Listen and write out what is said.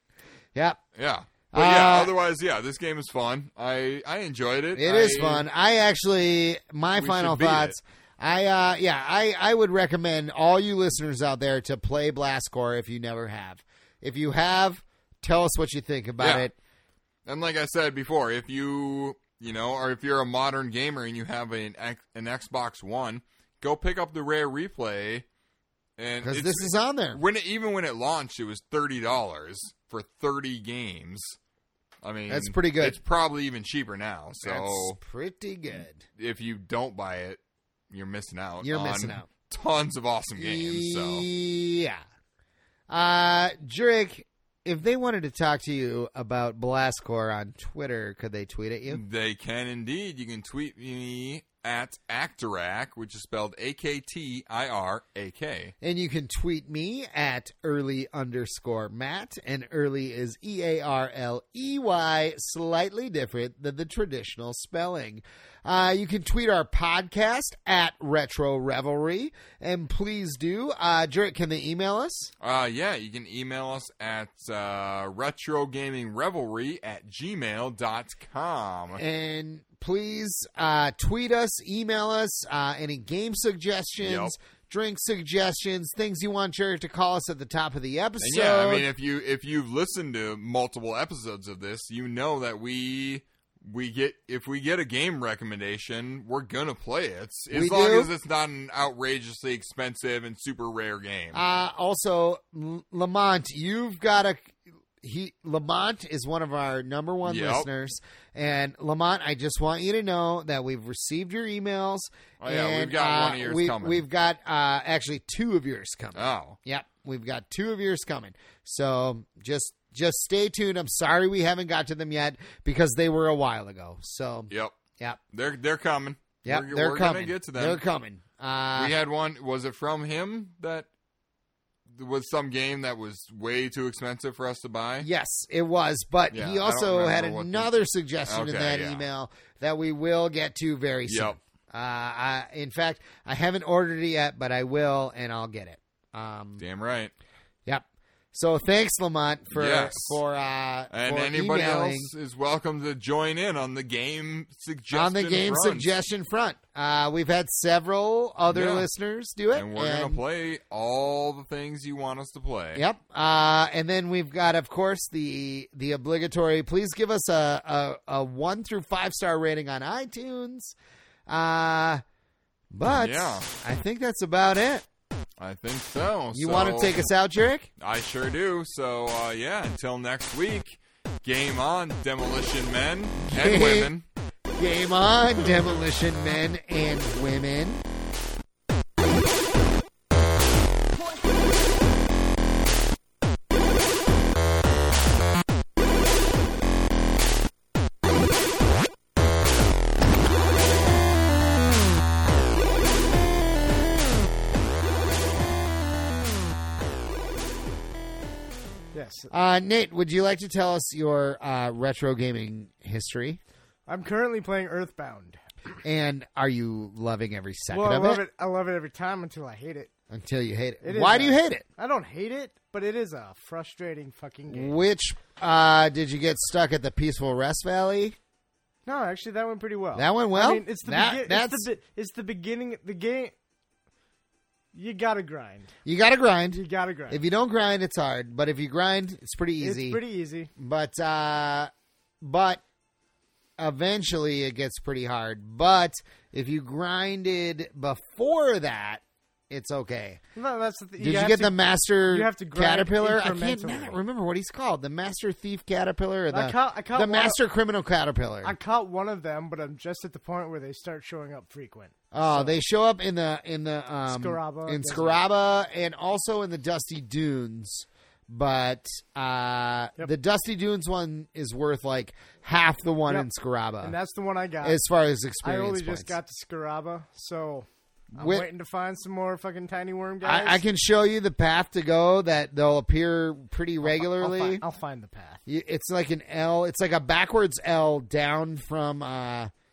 yep. Yeah. But yeah, Uh, otherwise, yeah, this game is fun. I I enjoyed it. it I- is fun. I actually, my We final should beat thoughts. it. I uh, yeah, I I would recommend all you listeners out there to play Blastcore if you never have. If you have, tell us what you think about Yeah. it. And like I said before, if you you know, or if you're a modern gamer and you have an X- an Xbox One, go pick up the rare replay. And because it's- this is on there. when it, even when it launched, it was thirty dollars for thirty games. I mean, That's pretty good. It's probably even cheaper now. So That's pretty good. if you don't buy it, you're missing out. You're on missing out. Tons of awesome games. So Yeah. Uh, Jurek, if they wanted to talk to you about Blastcore on Twitter, could they tweet at you? they can indeed. You can tweet me at Actorac, which is spelled A K T I R A K. And you can tweet me at early underscore Matt, and early is E A R L E Y, slightly different than the traditional spelling. Uh, you can tweet our podcast at Retro Revelry, and please do. Uh, Jurek, can they email us? Uh, yeah, you can email us at uh, retrogamingrevelry at gmail.com. and please uh, tweet us, email us uh, any game suggestions, drink suggestions, things you want Jared to call us at the top of the episode. And yeah, I mean, if you if you've listened to multiple episodes of this, you know that we we get if we get a game recommendation, we're gonna play it as We long do. as it's not an outrageously expensive and super rare game. uh, also, L- Lamont, you've got a. He Lamont is one of our number one Yep. listeners, and Lamont, I just want you to know that we've received your emails. Oh, yeah, we've and, got one uh, of yours we, coming. We've got uh, actually two of yours coming. oh, Yep, we've got two of yours coming. So just just stay tuned. I'm sorry we haven't got to them yet because they were a while ago. So yep, yep, they're they're coming. yep, we're, they're we're coming. gonna get to them. They're coming. Uh, we had one. Was it from him that was some game that was way too expensive for us to buy? yes, it was, but Yeah, I he don't also had remember what the- another suggestion in Okay, that yeah. email that we will get to very soon. Yep. Uh, I, in fact, I haven't ordered it yet, but I will, and I'll get it. Um, Damn right. yep. So thanks, Lamont, for Yes. for uh, And for anybody emailing. else is welcome to join in on the game suggestion. on the game front. suggestion front. Uh, we've had several other Yeah. listeners do it, and we're gonna play all the things you want us to play. Yep. Uh, and then we've got, of course, the the obligatory. Please give us a a, a one through five star rating on iTunes. Uh, but Yeah. I think that's about it. I think so. You So, want to take us out, Jerick? I sure do. So uh, yeah, until next week. Game on, demolition men and women. Game on, demolition men and women. Yes. Uh, Nate, would you like to tell us your uh, retro gaming history? I'm currently playing Earthbound. And are you loving every second Well, I of love it. I love it every time until I hate it. until you hate it. It is Why a- do you hate it? I don't hate it, but it is a frustrating fucking game. Which uh, did you get stuck at the Peaceful Rest Valley? No, actually, that went pretty well. That went well? I mean, it's the That- begin- that's- it's the, be- it's the beginning. The game. You gotta grind. You got to grind. You gotta grind. If you don't grind, it's hard. But if you grind, it's pretty easy. It's pretty easy. but uh, but eventually it gets pretty hard. But if you grinded before that, it's okay. No, that's the th- Did you, have get to- the master you have to grind caterpillar? I can't incrementally. not remember what he's called. The master thief caterpillar or the, I caught- I caught the one- master criminal caterpillar. I caught one of them, but I'm just at the point where they start showing up frequent. Oh, they show up in the in the um, Scaraba in Desert. Scaraba and also in the Dusty Dunes. But uh, Yep. the Dusty Dunes one is worth like half the one Yep. in Scaraba and that's the one I got. as far as I experience only points. just got to Scaraba, so I'm With- waiting to find some more fucking tiny worm guys. I, I can show you the path to go that they'll appear pretty I'll regularly. fi- I'll find the path. You- It's like an L. It's like a backwards L down from. Uh,